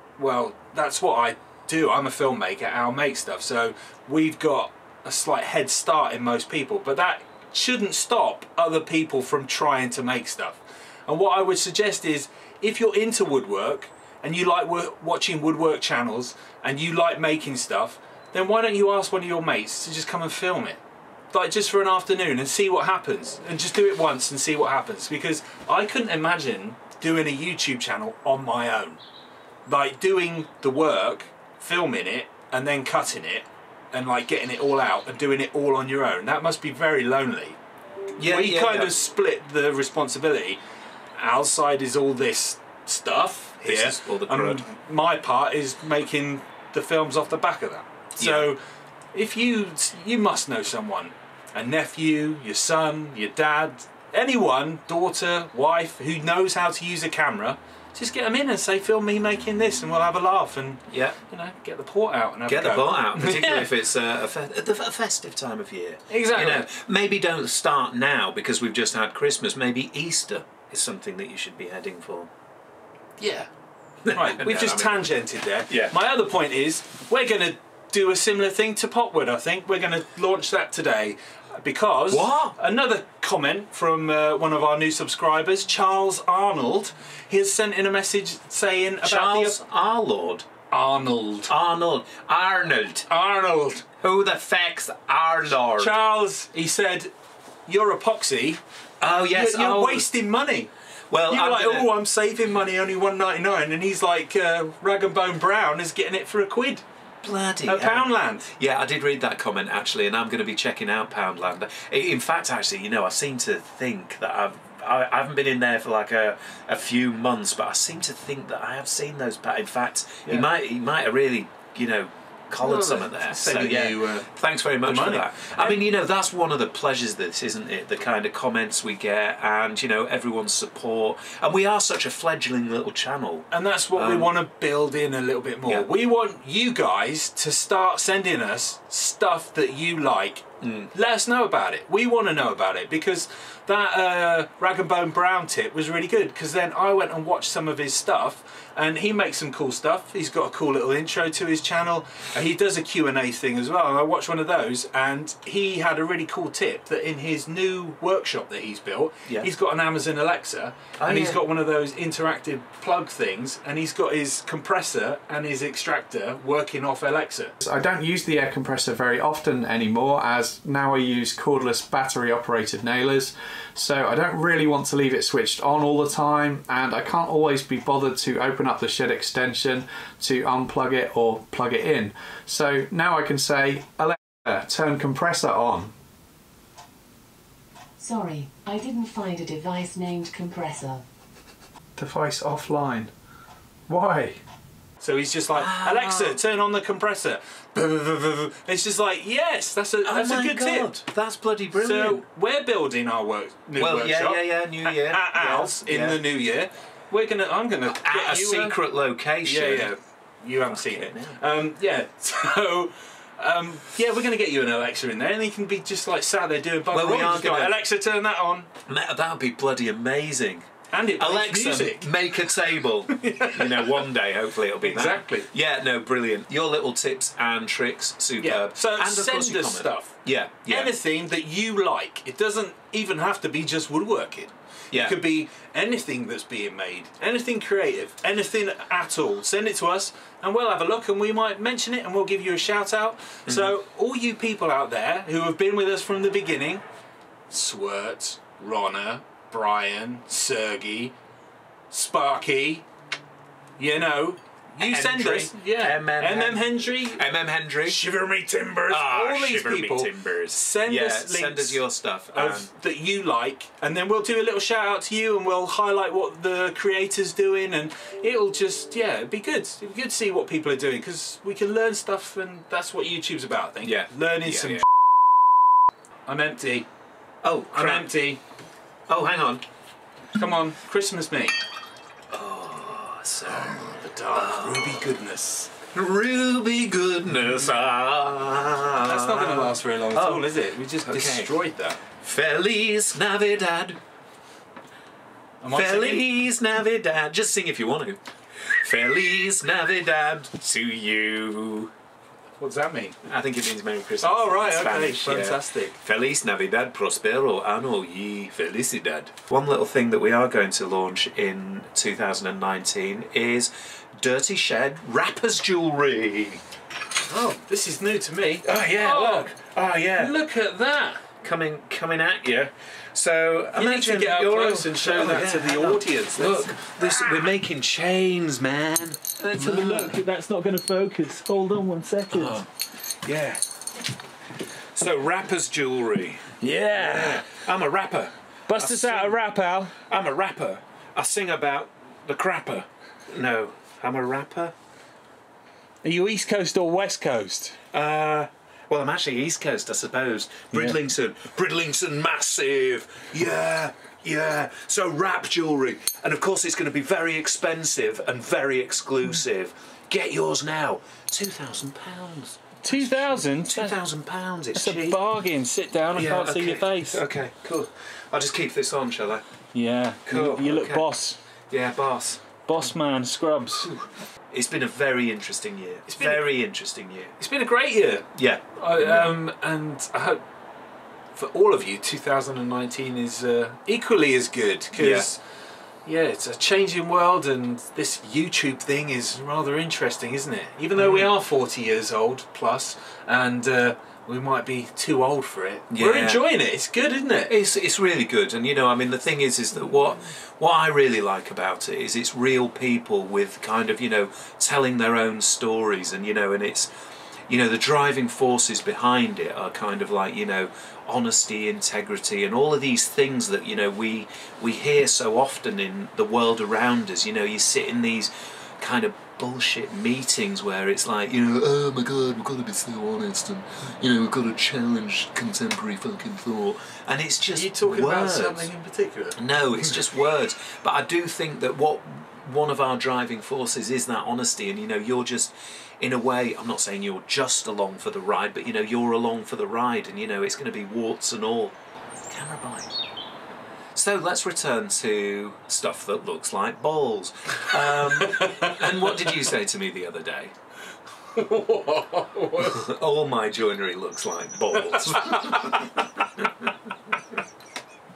well, that's what I do. I'm a filmmaker. I'll make stuff. So we've got a slight head start in most people, but that shouldn't stop other people from trying to make stuff. And what I would suggest is if you're into woodwork and you like watching woodwork channels and you like making stuff, then why don't you ask one of your mates to just come and film it? Like just for an afternoon and see what happens. And just do it once and see what happens. Because I couldn't imagine doing a YouTube channel on my own. Like doing the work, filming it, and then cutting it, and like getting it all out and doing it all on your own. That must be very lonely yeah, we yeah, kind yeah. of split the responsibility. Our side is all this stuff This here, is all the and my part is making the films off the back of that. So, if you you must know someone, a nephew, your son, your dad, anyone, daughter, wife who knows how to use a camera, just get them in and say, "Film me making this," and we'll have a laugh and Yeah. you know get the port out and have Get the pot out, particularly Yeah. if it's uh, a, fe- a, a festive time of year. Exactly. You know, maybe don't start now because we've just had Christmas. Maybe Easter is something that you should be heading for. Yeah. Right, we've No, just I mean- tangented there. Yeah. My other point is we're going to do a similar thing to Popwood, I think. We're going to launch that today because What? another comment from uh, one of our new subscribers, Charles Arnold, he has sent in a message saying about Charles the Lord Arnold. Arnold Arnold. Arnold. Who the feck's our Lord? Charles, he said, you're epoxy. oh yes, you're, you're oh. wasting money. Well, You're I'm like, gonna- oh, I'm saving money, only one ninety nine, and he's like, uh, Rag and Bone Brown is getting it for a quid bloody oh, at. Poundland. Yeah, I did read that comment actually, and I'm going to be checking out Poundland. In fact, actually, you know, I seem to think that I've. I haven't been in there for like a, a few months, but I seem to think that I have seen those. pa- In fact, he might he might have really, you know, collared Well, some of there. So yeah, you, uh, thanks very much for that. I mean, you know, that's one of the pleasures this, isn't it? The kind of comments we get, and you know, everyone's support, and we are such a fledgling little channel. And that's what we Um, want to build in a little bit more. Yeah. We want you guys to start sending us stuff that you like. Mm. Let us know about it. We want to know about it because that uh, Rag and Bone Brown tip was really good. Because then I went and watched some of his stuff, and he makes some cool stuff. He's got a cool little intro to his channel. And he does a Q and A thing as well. And I watched one of those, and he had a really cool tip that in his new workshop that he's built, Yeah. he's got an Amazon Alexa, Oh, and he's yeah. got one of those interactive plug things, and he's got his compressor and his extractor working off Alexa. I don't use the air compressor very often anymore as now I use cordless battery operated nailers so I don't really want to leave it switched on all the time and I can't always be bothered to open up the shed extension to unplug it or plug it in so now I can say Alexa turn compressor on Sorry, I didn't find a device named compressor. device offline why So he's just like, Ah. Alexa, turn on the compressor. It's just like, yes, that's a that's oh a good God, tip. that's bloody brilliant. So we're building our work new well, yeah, workshop yeah, yeah, New Year, at yeah, ours in yeah. the new year. We're gonna, I'm gonna at a secret location. Yeah, yeah. You haven't seen it. Um, yeah. So. Um, yeah, we're going to get you an Alexa in there, and he can be just like sat there doing. Well, we are gonna- Alexa, turn that on, That would be bloody amazing. And it Alexa, music. make a table. you know, one day, hopefully, it'll be that. Exactly. Yeah, no, brilliant. Your little tips and tricks, superb. Yeah. So and send us comment. stuff. Yeah, yeah. Anything that you like. It doesn't even have to be just woodworking. Yeah. It could be anything that's being made, anything creative, anything at all. Send it to us, and we'll have a look, and we might mention it, and we'll give you a shout out. Mm-hmm. So, all you people out there who have been with us from the beginning, Swert, Ronna, Brian, Sergey, Sparky, you know, you send Hendry. us, yeah, MM Hendry, MM Hendry. Shiver Me Timbers, Ah, all these shiver me people. timbers. Send yeah, us links send us your stuff. of that you like, and then we'll do a little shout out to you, and we'll highlight what the creator's doing, and it'll just yeah, it'd be good. It'd be good to see what people are doing because we can learn stuff, and that's what YouTube's about. I think. Yeah. learning Yeah, some. yeah. I'm empty. oh, I'm empty. Oh, hang on. Come on, Christmas me. Oh, so, The dark ruby goodness. Ruby goodness. Ah. That's not going to last very long at Oh. all, is it? We just Okay. destroyed that. Feliz Navidad. Singing? Feliz Navidad. Just sing if you want to. Feliz Navidad to you. What does that mean? I think it means Merry Christmas. Oh right, okay, Spanish, yeah. fantastic. Feliz Navidad, prospero Ano y felicidad. One little thing that we are going to launch in 2019 is Dirty Shed Rappers Jewellery. Oh, this is new to me. Oh yeah, Oh. look. Oh yeah. Look at that. Coming coming at you. So You need to get up you're- close and show Oh, that yeah, to the hang on. audience. Look, this we're making chains, man. Let's have a look. That's not going to focus. Hold on one second. Oh. Yeah. So rappers jewellery. Yeah. I'm a rapper. Bust us out a rap, Al. I'm a rapper. I sing about the crapper. No, I'm a rapper. Are you East Coast or West Coast? Uh, well, I'm actually East Coast, I suppose. Bridlington. Bridlington Massive. Yeah, yeah. So rap jewellery. And of course, it's going to be very expensive and very exclusive. Get yours now. £2,000. Two thousand. £2,000. It's It's a bargain. Sit down. I Yeah, can't see your face. Okay, cool. I'll just keep this on, shall I? Yeah. Cool, You, you look okay. boss. Yeah, boss. Boss man. Scrubs. It's been a very interesting year. It's been a- very interesting year. It's been a great year. Yeah. I, um, and I hope for all of you, 2019 is uh, equally as good because. Yeah, it's a changing world, and this YouTube thing is rather interesting, isn't it? Even though Mm. we are 40 years old plus, and uh, we might be too old for it, we're enjoying it. It's good, isn't it? It's it's really good, and you know, I mean, the thing is, is that what what I really like about it is it's real people with kind of you know telling their own stories, and you know, and it's you know the driving forces behind it are kind of like you know honesty, integrity, and all of these things that you know we we hear so often in the world around us. You know, you sit in these kind of bullshit meetings where it's like, you know, oh my god, we've got to be so honest and, you know, we've got to challenge contemporary fucking thought. And it's Are just you talking about something in particular? No, it's just words. But I do think that what one of our driving forces is that honesty, and you know, you're just. In a way, I'm not saying you're just along for the ride, but you know, you're along for the ride, and you know, it's going to be warts and all. Camera bite. So let's return to stuff that looks like balls. Um, and what did you say to me the other day? All my joinery looks like balls.